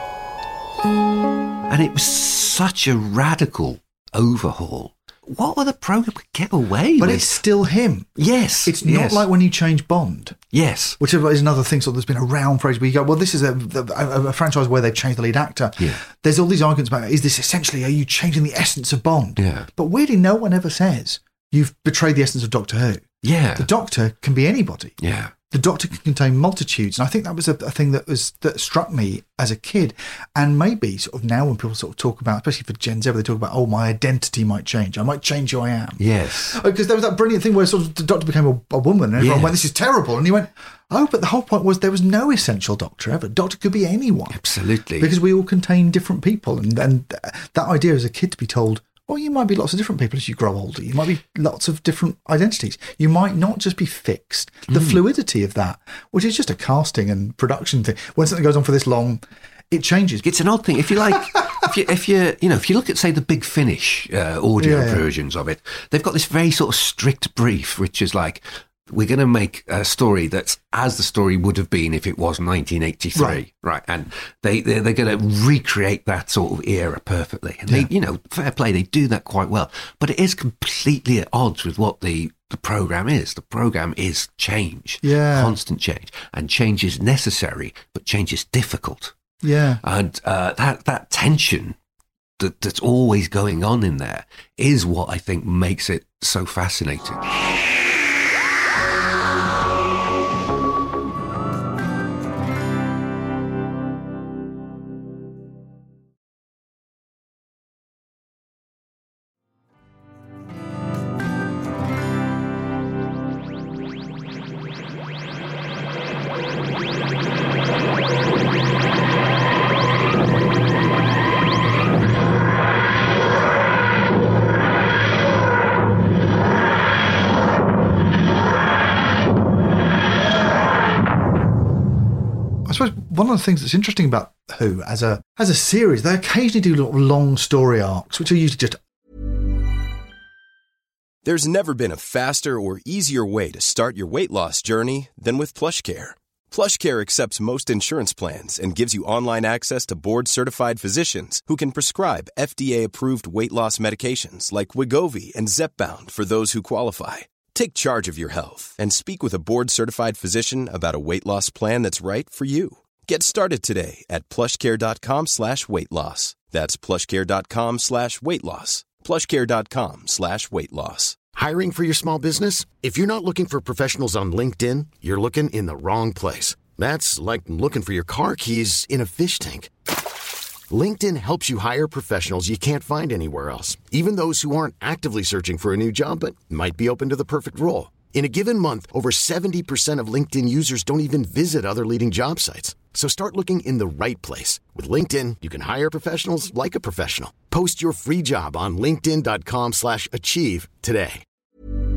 And it was such a radical overhaul. What other program could get away But with? it's still him. Yes. It's yes. not like when you change Bond. Yes. Which is another thing, sort of, that's been around for ages. Where you go, well, this is a, a, a franchise where they've changed the lead actor. Yeah. There's all these arguments about is this essentially, are you changing the essence of Bond? Yeah. But weirdly, no one ever says you've betrayed the essence of Doctor Who. Yeah. The Doctor can be anybody. Yeah. The Doctor can contain multitudes, and I think that was a, a thing that was that struck me as a kid, and maybe sort of now when people sort of talk about, especially for Gen Z, where they talk about, oh, my identity might change, I might change who I am. Yes. Because there was that brilliant thing where sort of the doctor became a, a woman and everyone Yeah. went, this is terrible. And he went, oh, but the whole point was there was no essential doctor ever. Doctor could be anyone. Absolutely. Because we all contain different people. And, and th- that idea as a kid to be told, well, you might be lots of different people as you grow older. You might be lots of different identities. You might not just be fixed. The Mm. fluidity of that, which is just a casting and production thing. When something goes on for this long, it changes. It's an odd thing. If you like, if you if you you know if you look at say the big finish uh, audio Yeah, yeah. versions of it they've got this very sort of strict brief which is like We're going to make a story that's as the story would have been if it was 1983, Right. And they they're, they're going to recreate that sort of era perfectly. And they, you know, fair play, they do that quite well. But it is completely at odds with what the the program is. The program is change, Yeah. constant change, and change is necessary, but change is difficult Yeah. and uh, that that tension that that's always going on in there is what I think makes it so fascinating. I suppose one of the things that's interesting about Who as a as a series, they occasionally do little long story arcs, which are usually just There's never been a faster or easier way to start your weight loss journey than with PlushCare. PlushCare accepts most insurance plans and gives you online access to board-certified physicians who can prescribe FDA-approved weight loss medications like Wigovi and Zepbound for those who qualify. Take charge of your health and speak with a board-certified physician about a weight loss plan that's right for you. Get started today at plushcare.com slash weight loss. That's plushcare.com slash weight loss. plushcare.com slash weight loss. Hiring for your small business? If you're not looking for professionals on LinkedIn, you're looking in the wrong place. That's like looking for your car keys in a fish tank. LinkedIn helps you hire professionals you can't find anywhere else, even those who aren't actively searching for a new job but might be open to the perfect role. In a given month, over 70% of LinkedIn users don't even visit other leading job sites. So start looking in the right place. With LinkedIn, you can hire professionals like a professional. Post your free job on linkedin.com slash achieve today.